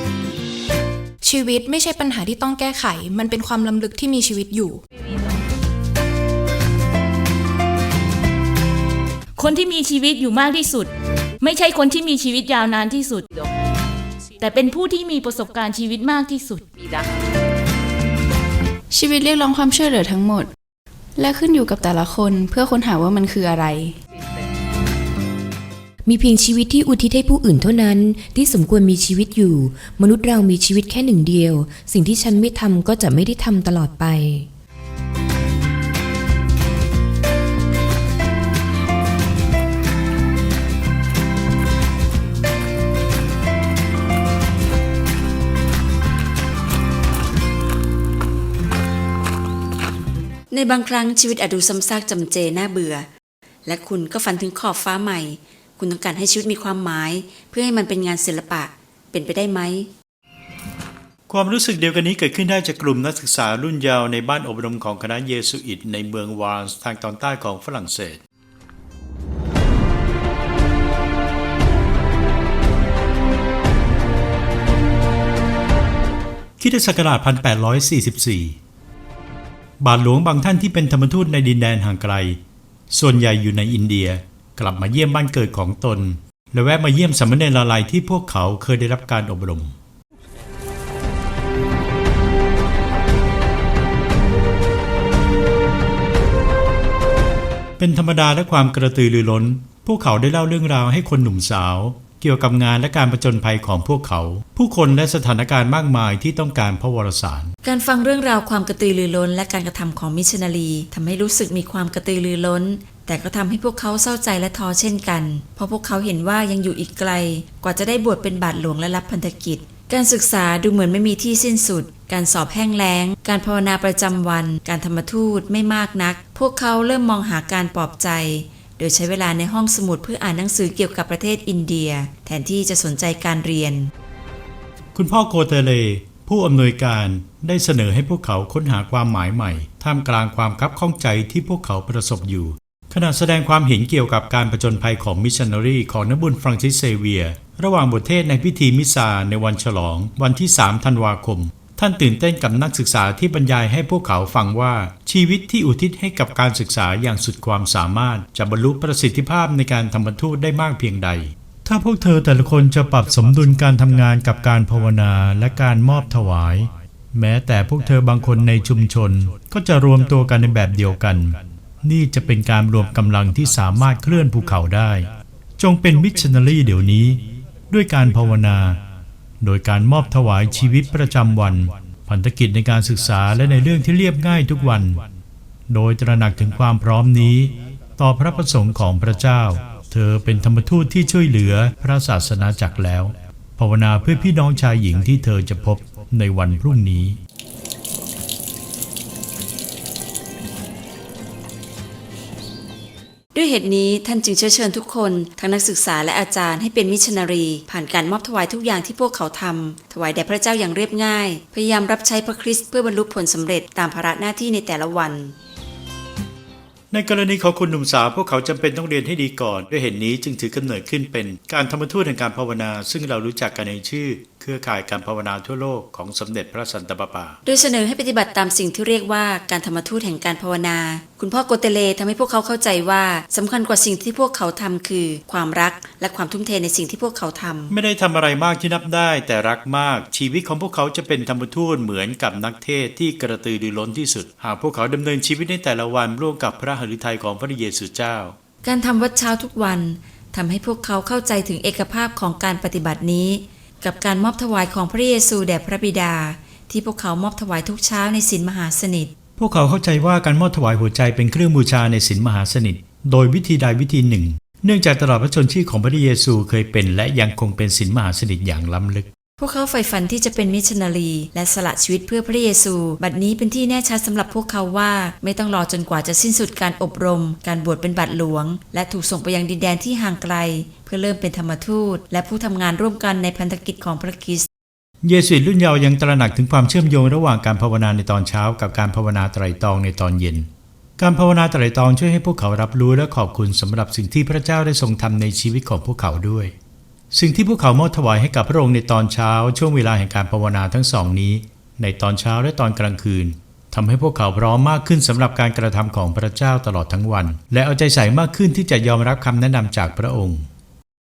ชีวิตไม่ใช่ปัญหาที่ต้องแก้ไข มันเป็นความล้ำลึกที่มีชีวิตอยู่ คนที่มีชีวิตอยู่มากที่สุด ไม่ใช่คนที่มีชีวิตยาวนานที่สุด แต่เป็นผู้ที่มีประสบการณ์ชีวิตมากที่สุด ชีวิตเรียกร้องความช่วยเหลือทั้งหมด และขึ้นอยู่กับแต่ละคนเพื่อค้นหาว่ามันคืออะไร มีเพียงชีวิตที่อุทิศให้ผู้อื่นเท่านั้น ที่สมควรมีชีวิตอยู่ มนุษย์เรามีชีวิตแค่หนึ่งเดียว สิ่งที่ฉันไม่ทำก็จะไม่ได้ทำตลอดไป ในบางครั้งชีวิตอาจดูซ้ำซากจำเจน่าเบื่อ และคุณก็ฝันถึงขอบฟ้าใหม่ คุณต้องการให้ชีวิตมีความหมาย เพื่อให้มันเป็นงานศิลปะ เป็นไปได้ไหม ความรู้สึกเดียวกันนี้เกิดขึ้นได้จากกลุ่มนักศึกษารุ่นเยาว์ในบ้านอบรมของคณะเยสุอิตในเมืองวาลส์ทางตอนใต้ของฝรั่งเศสคริดศักราช1844 บาทหลวงบางท่านที่เป็นธรรมทูตในดินแดนห่างไกล ส่วนใหญ่อยู่ในอินเดียกลับมาเยี่ยมบ้านเกิดของตน และแวะมาเยี่ยมสามเณรละลายที่พวกเขาเคยได้รับการอบรมเป็นธรรมดาและความกระตือรือร้น พวกเขาได้เล่าเรื่องราวให้คนหนุ่มสาว เกี่ยวกับงานและการประจนภัยของพวกเขา ผู้คนและสถานการณ์มากมายที่ต้องการพระวรสาร การฟังเรื่องราวความกระตือรือร้น และการกระทำของมิชนารีทำให้รู้สึกมีความกระตือรือร้น แต่ก็ทำให้พวกเขาเศร้าใจและท้อเช่นกัน เพราะพวกเขาเห็นว่ายังอยู่อีกไกล กว่าจะได้บวชเป็นบาทหลวงและรับพันธกิจ การศึกษาดูเหมือนไม่มีที่สิ้นสุด การสอบแห้งแล้ง การภาวนาประจำวัน การธรรมทูตไม่มากนัก พวกเขาเริ่มมองหาการปลอบใจ โดยใช้เวลาในห้องสมุดเพื่ออ่านหนังสือเกี่ยวกับประเทศอินเดีย แทนที่จะสนใจการเรียน คุณพ่อโกเตเล ผู้อำนวยการได้เสนอให้พวกเขาค้นหาความหมายใหม่ ท่ามกลางความคับข้องใจที่พวกเขาประสบอยู่ขณะแสดงความเห็นเกี่ยวกับการประจนภัยของมิชชันนารีของนบุญฟรังซิสเซเวีย ระหว่างบทเทศในพิธีมิสซาในวันฉลอง วันที่ 3 ธันวาคม ท่านตื่นเต้นกับนักศึกษาที่บรรยายให้พวกเขาฟังว่า ชีวิตที่อุทิศให้กับการศึกษาอย่างสุดความสามารถ จะบรรลุประสิทธิภาพในการทำบรรทุได้มากเพียงใด ถ้าพวกเธอแต่ละคนจะปรับสมดุลการทำงานกับการภาวนาและการมอบถวาย แม้แต่พวกเธอบางคนในชุมชน ก็จะรวมตัวกันในแบบเดียวกัน นี่จะเป็นการรวมกำลังที่สามารถเคลื่อนภูเขาได้ จงเป็นมิชชันนารีเดี๋ยวนี้ ด้วยการภาวนา โดยการมอบถวายชีวิตประจำวัน พันธกิจในการศึกษาและในเรื่องที่เรียบง่ายทุกวัน โดยตระหนักถึงความพร้อมนี้ ต่อพระประสงค์ของพระเจ้า เธอเป็นธรรมทูตที่ช่วยเหลือพระศาสนาจักรแล้ว ภาวนาเพื่อพี่น้องชายหญิงที่เธอจะพบในวันพรุ่งนี้ เหตุนี้ท่านจึงเชื้อเชิญทุกคน ทั้งนักศึกษาและอาจารย์ให้เป็นมิชชันนารี ผ่านการมอบถวายทุกอย่างที่พวกเขาทำถวายแด่พระเจ้าอย่างเรียบง่าย พยายามรับใช้พระคริสต์เพื่อบรรลุผลสำเร็จตามภาระหน้าที่ในแต่ละวัน ในกรณีของคุณหนุ่มสาวพวกเขาจำเป็นต้องเรียนให้ดีก่อน ด้วยเหตุนี้จึงถือกำเนิดขึ้นเป็นการธรรมทูตแห่งการภาวนา ซึ่งเรารู้จักกันในชื่อเครือข่ายการภาวนาทั่วโลกของสมเด็จพระสันตะปาปา โดยเสนอให้ปฏิบัติตามสิ่งที่เรียกว่าการธรรมทูตแห่งการภาวนา คุณพ่อโกเตเลทำให้พวกเขาเข้าใจว่าสำคัญกว่าสิ่งที่พวกเขาทำคือ ความรักและความทุ่มเทในสิ่งที่พวกเขาทำไม่ได้ทำอะไรมากที่นับได้ แต่รักมาก ชีวิตของพวกเขาจะเป็นธรรมทูตเหมือนกับนักเทศน์ที่กระตือรือร้นที่สุด หากพวกเขาดำเนินชีวิตในแต่ละวันร่วมกับพระหฤทัยของพระเยซูเจ้า การทำวัดเช้าทุกวันทำให้พวกเขาเข้าใจถึงเอกภาพของการปฏิบัตินี้ กับการมอบถวายของพระเยซูแด่พระบิดา ที่พวกเขามอบถวายทุกเช้าในศีลมหาสนิท พวกเขาเข้าใจว่าการมอบถวายหัวใจเป็นเครื่องบูชาในศีลมหาสนิท โดยวิธีใดวิธีหนึ่ง เนื่องจากตลอดพระชนชีพของพระเยซูเคยเป็น และยังคงเป็นศีลมหาสนิทอย่างล้ำลึก พวกเขาใฝ่ฝันที่จะเป็นมิชชันนารี และสละชีวิตเพื่อพระเยซู บัดนี้เป็นที่แน่ชัดสำหรับพวกเขาว่า ไม่ต้องรอจนกว่าจะสิ้นสุดการอบรม การบวชเป็นบัตรหลวง และถูกส่งไปยังดินแดนที่ห่างไกล เพื่อเริ่มเป็นธรรมทูต และผู้ทำงานร่วมกันในพันธกิจของพระคริสต์เยสุรุ่นเยาว์ยังตระหนักถึงความเชื่อมโยงระหว่างการภาวนาในตอนเช้า กับการภาวนาไตรตรองในตอนเย็น การภาวนาไตรตรองช่วยให้พวกเขารับรู้และขอบคุณสำหรับสิ่งที่พระเจ้าได้ทรงทำในชีวิตของพวกเขาด้วย สิ่งที่พวกเขามอบถวายให้กับพระองค์ในตอนเช้าช่วงเวลาแห่งการภาวนาทั้งสองนี้ ในตอนเช้าและตอนกลางคืนทำให้พวกเขาพร้อมมากขึ้นสำหรับการกระทำของพระเจ้าตลอดทั้งวัน และเอาใจใส่มากขึ้นที่จะยอมรับคำแนะนำจากพระองค์